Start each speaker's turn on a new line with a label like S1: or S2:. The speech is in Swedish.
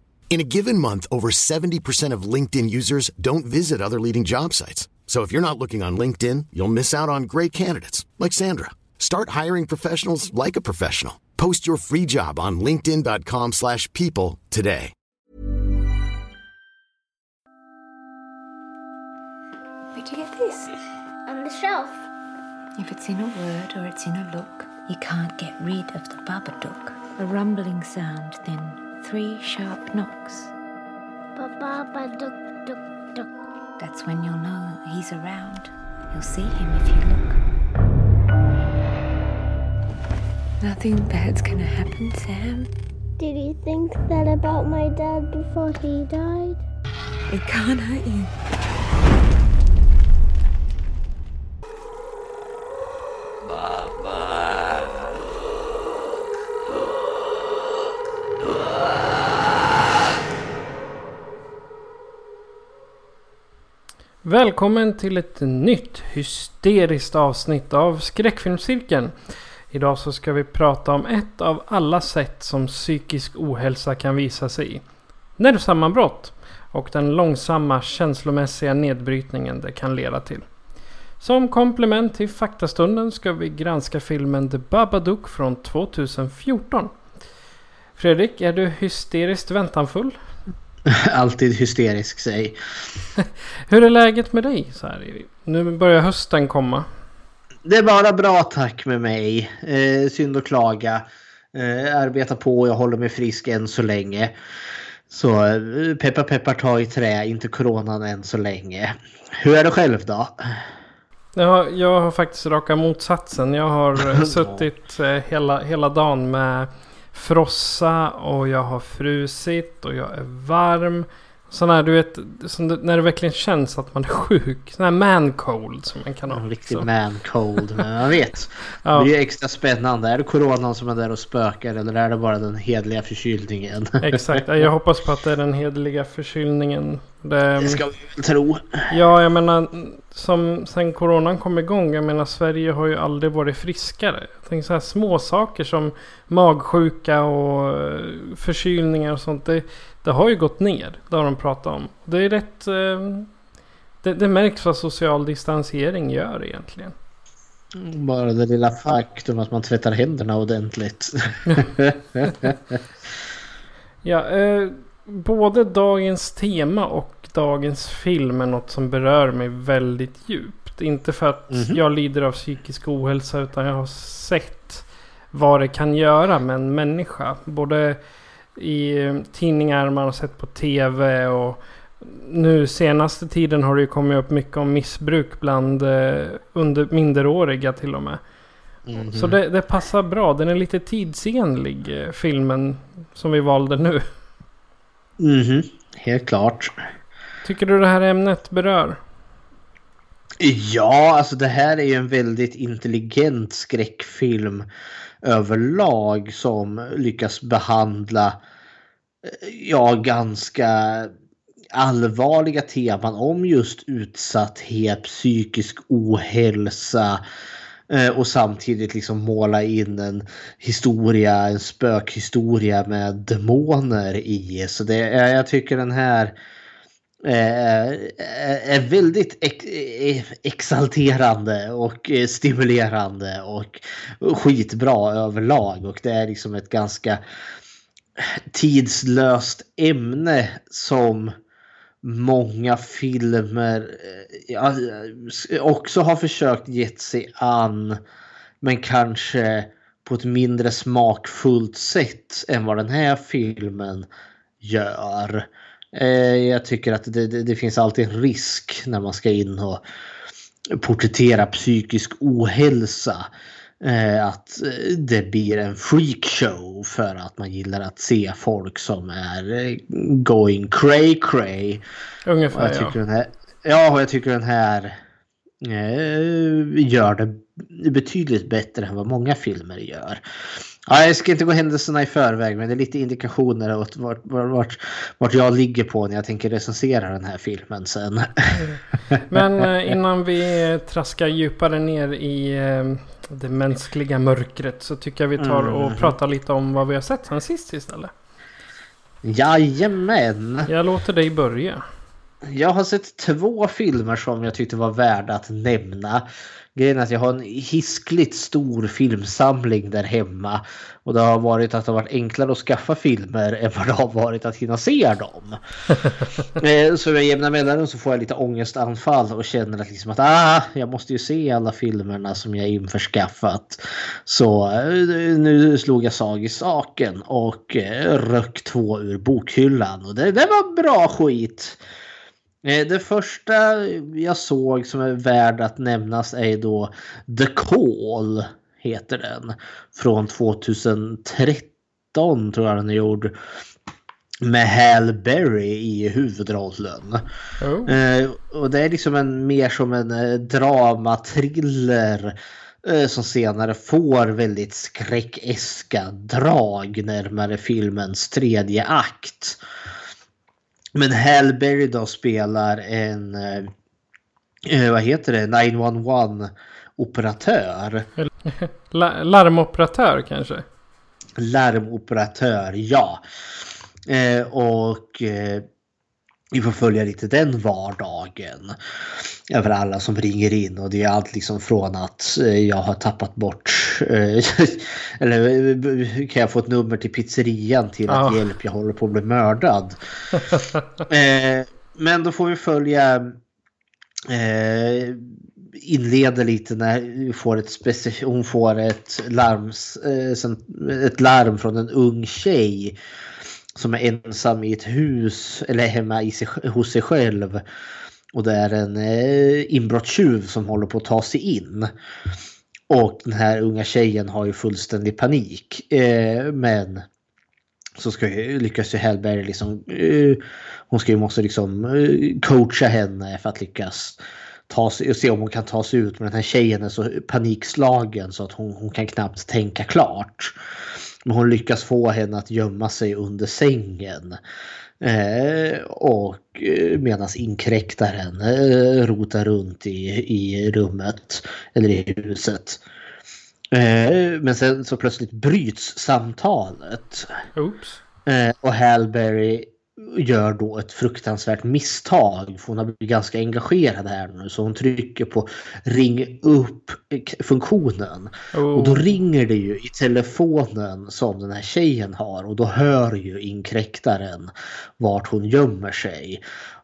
S1: In a given month, over 70% of LinkedIn users don't visit other leading job sites. So if you're not looking on LinkedIn, you'll miss out on great candidates like Sandra. Start hiring professionals like a professional. Post your free job on linkedin.com/people today.
S2: Where'd you get this?
S3: On the shelf.
S2: If it's in a word or it's in a look, you can't get rid of the Babadook. A rumbling sound, then three sharp knocks.
S3: Ba-ba-ba, duk, duk, duk.
S2: That's when you'll know he's around. You'll see him if you look. Nothing bad's gonna happen, Sam.
S3: Did you think that about my dad before he died?
S2: It can't hurt you.
S4: Välkommen till ett nytt hysteriskt avsnitt av Skräckfilmscirkeln. Idag så ska vi prata om ett av alla sätt som psykisk ohälsa kan visa sig i. Nervsammanbrott och den långsamma känslomässiga nedbrytningen det kan leda till. Som komplement till faktastunden ska vi granska filmen The Babadook från 2014. Fredrik, är du hysteriskt väntanfull?
S5: Alltid hysterisk säg.
S4: Hur är läget med dig? Så här, nu börjar hösten komma.
S5: Det är bara bra tack med mig. Eh, synd att klaga. Eh, arbeta på, jag håller mig frisk än så länge. Så eh, peppar peppar ta i trä, inte coronan än så länge. Hur är det själv då?
S4: Har, jag har faktiskt raka motsatsen. Jag har eh, suttit eh, hela, hela dagen med frossa och jag har frusit och jag är varm. Sån här, du vet, när det verkligen känns att man är sjuk. Sån här man cold som man kan ha.
S5: En riktig man cold, men man vet.
S4: Ja.
S5: Det är ju extra spännande. Är det coronan som är där och spökar eller är det bara den hedliga förkylningen?
S4: Exakt, jag hoppas på att det är den hedliga förkylningen. Det,
S5: Det ska vi väl tro.
S4: Ja, jag menar som sen coronan kom igång. Jag menar Sverige har ju aldrig varit friskare. Tänker så här små saker som magsjuka och eh, förkylningar och sånt. Det, det har ju gått ner. Det har de pratat om. Det är rätt... eh, Det, det märks vad social distansering gör egentligen.
S5: Bara det lilla faktum att man tvättar händerna ordentligt.
S4: Ja, eh, både dagens tema och dagens film är något som berör mig väldigt djupt. Inte för att
S5: Mhm.
S4: jag lider av psykisk ohälsa utan jag har sett vad det kan göra med en människa. Både i eh, tidningar, man har sett på tv och nu senaste tiden har det ju kommit upp mycket om missbruk bland eh, under minderåriga till och med.
S5: Mhm.
S4: Så det, det passar bra. Den är lite tidsenlig eh, filmen som vi valde nu.
S5: Mhm, helt klart.
S4: Tycker du det här ämnet berör?
S5: Ja, alltså det här är ju en väldigt intelligent skräckfilm överlag som lyckas behandla eh, ja, ganska allvarliga teman om just utsatthet, psykisk ohälsa eh, och samtidigt liksom måla in en historia, en spökhistoria med demoner i. Så det, är- jag tycker den här eh, är väldigt ex exalterande och stimulerande och skitbra överlag. Och det är liksom ett ganska tidslöst ämne som många filmer också har försökt gett sig an. Men kanske på ett mindre smakfullt sätt än vad den här filmen gör. Eh, Jag tycker att det, det, det finns alltid en risk när man ska in och porträttera psykisk ohälsa. Eh, Att eh, det blir en freakshow för att man gillar att se folk som är going cray cray. Och
S4: Ungefär
S5: jag
S4: ja.
S5: tycker den här, ja, och jag tycker den här gör det betydligt bättre än vad många filmer gör. Ja, jag ska inte gå händelserna i förväg men det är lite indikationer åt vart, vart, vart jag ligger på när jag tänker recensera den här filmen sen.
S4: Men eh, innan vi traskar djupare ner i eh, det mänskliga mörkret så tycker jag vi tar och
S5: Mm.
S4: pratar lite om vad vi har sett sen sist istället.
S5: Jajamän!
S4: Jag låter dig börja.
S5: Jag har sett två filmer som jag tyckte var värda att nämna. Grejen är att jag har en hiskligt stor filmsamling där hemma. Och det har varit att det har varit enklare att skaffa filmer än vad det har varit att hinna se dem. Eh, så med jämna mellanrum så får jag lite ångestanfall och känner att, liksom att ah, jag måste ju se alla filmerna som jag införskaffat. Så eh, nu slog jag sag i saken och eh, rök två ur bokhyllan. Och det, det var bra skit. Eh, Det första jag såg som är värd att nämnas är då The Call heter den. Från 2013 tror jag den är gjord. Med Hal Berry i huvudrollen.
S4: Oh.
S5: Eh, och det är liksom en, mer som en eh, dramatriller eh, som senare får väldigt skräckeska drag närmare filmens tredje akt. Men Hal Berry då spelar en, eh, eh, vad heter det, 911 operatör.
S4: La- larmoperatör kanske?
S5: larmoperatör, ja. Eh, och eh, vi får följa lite den vardagen. Över alla som ringer in och det är allt liksom från att eh, jag har tappat bort eh, eller eh, kan jag få ett nummer till pizzerian till att
S4: Ja.
S5: hjälp jag håller på att bli mördad. eh, men då får vi följa eh, inleder lite när får ett hon får ett, larms, ett larm från en ung tjej som är ensam i ett hus eller hemma i sig, hos sig själv. Och det är en eh, inbrottstjuv som håller på att ta sig in. Och den här unga tjejen har ju fullständig panik. Eh, men så ska ju, lyckas ju Hellberg liksom... Eh, hon ska ju måste liksom eh, coacha henne för att lyckas ta sig, och se om hon kan ta sig ut. Men den här tjejen är så panikslagen så att hon, hon kan knappt tänka klart. Men hon lyckas få henne att gömma sig under sängen. Eh, och eh, medan inkräktaren eh, rotar runt i, i rummet eller i huset. Eh, men sen så plötsligt bryts samtalet.
S4: Oops.
S5: Eh, och Halberry gör då ett fruktansvärt misstag. För hon har blivit ganska engagerad här nu. Så hon trycker på ring upp-funktionen. Och då
S4: Oh.
S5: ringer det ju i telefonen som den här tjejen har. Och då hör ju inkräktaren vart hon gömmer sig.